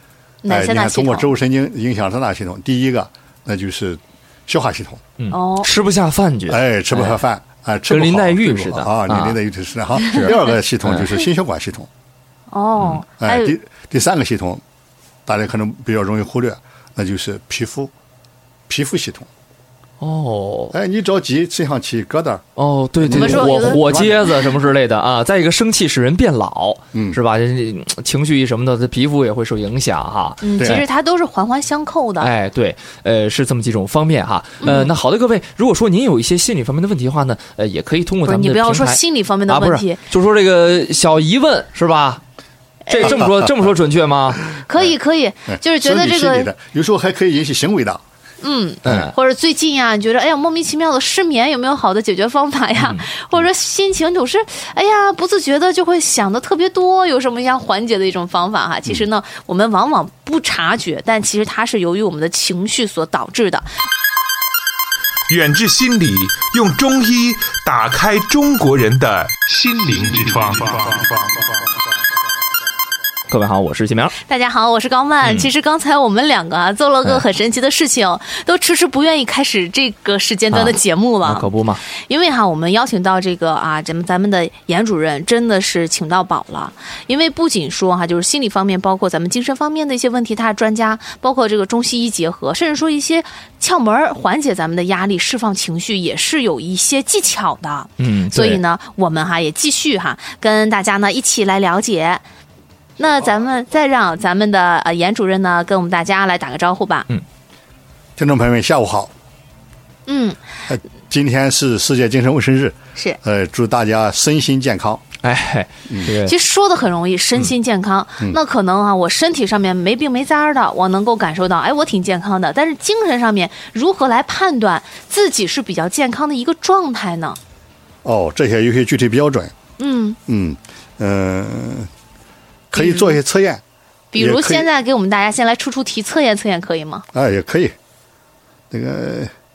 哪些哎、你大看，系通统过？周神经影响三大系统，第一个那就是消化系统，哦，嗯吃不下饭觉，哎，吃不下饭，哎，吃不跟好林黛玉睡不似的好啊，啊哎你林黛玉就是的哈。第二个系统就是心血管系统，哦，还哎，有第第三个系统，大家可能比较容易忽略，那就是皮肤，皮肤系统。哦哎，你着急，身上起疙瘩，哦，对对们对，说火有的火疖子什么之类的啊。 再一个，生气使人变老，嗯是吧？人家情绪一什么的，这皮肤也会受影响哈。嗯，其对哎实它都是环环相扣的。哎，对，呃，是这么几种方面哈。嗯呃，那好的，各位，如果说您有一些心理方面的问题的话呢，呃，也可以通过不是咱们你的不平要台说心理方面的啊，不问是题，，就说这个小疑问是吧？哎这这么说这么说准确吗？ 可以可以哎，就是觉得生理这心理个的，有时候还可以引起行为的。嗯。嗯，或者最近呀，你觉得哎呀莫名其妙的失眠，有没有好的解决方法呀？嗯 或者说心情总是哎呀不自觉的就会想的特别多，有什么样缓解的一种方法哈？嗯其实呢，我们往往不察觉，但其实它是由于我们的情绪所导致的。远志心理用中医打开中国人的心灵之窗。各位好，我是谢明儿。大家好，我是高嗯曼。其实刚才我们两个啊做了个很神奇的事情，都迟迟不愿意开始这个时间段的啊节目了。那可不嘛，因为哈，我们邀请到这个啊，咱们咱们的严主任真的是请到宝了。因为不仅说哈，就是心理方面，包括咱们精神方面的一些问题，他是专家，包括这个中西医结合，甚至说一些窍门儿缓解咱们的压力、释放情绪，也是有一些技巧的。嗯，对所以，呢，我们哈也继续哈跟大家呢一起来了解。那咱们再让咱们的呃严主任呢跟我们大家来打个招呼嗯吧。听众朋友们，下午好，嗯，呃今天是世界精神卫生日，是。呃，祝大家身心健康。哎，这个其实说的很容易，身心健康。嗯那可能啊，我身体上面没病没灾儿的，我能够感受到，哎，我挺健康的。但是精神上面如何来判断自己是比较健康的一个状态呢？哦，这些有些具体标准，嗯，嗯嗯、呃可以做一些测验，比也如可以现在给我们大家先来出出题，测验测验可以吗？啊，也可以。这个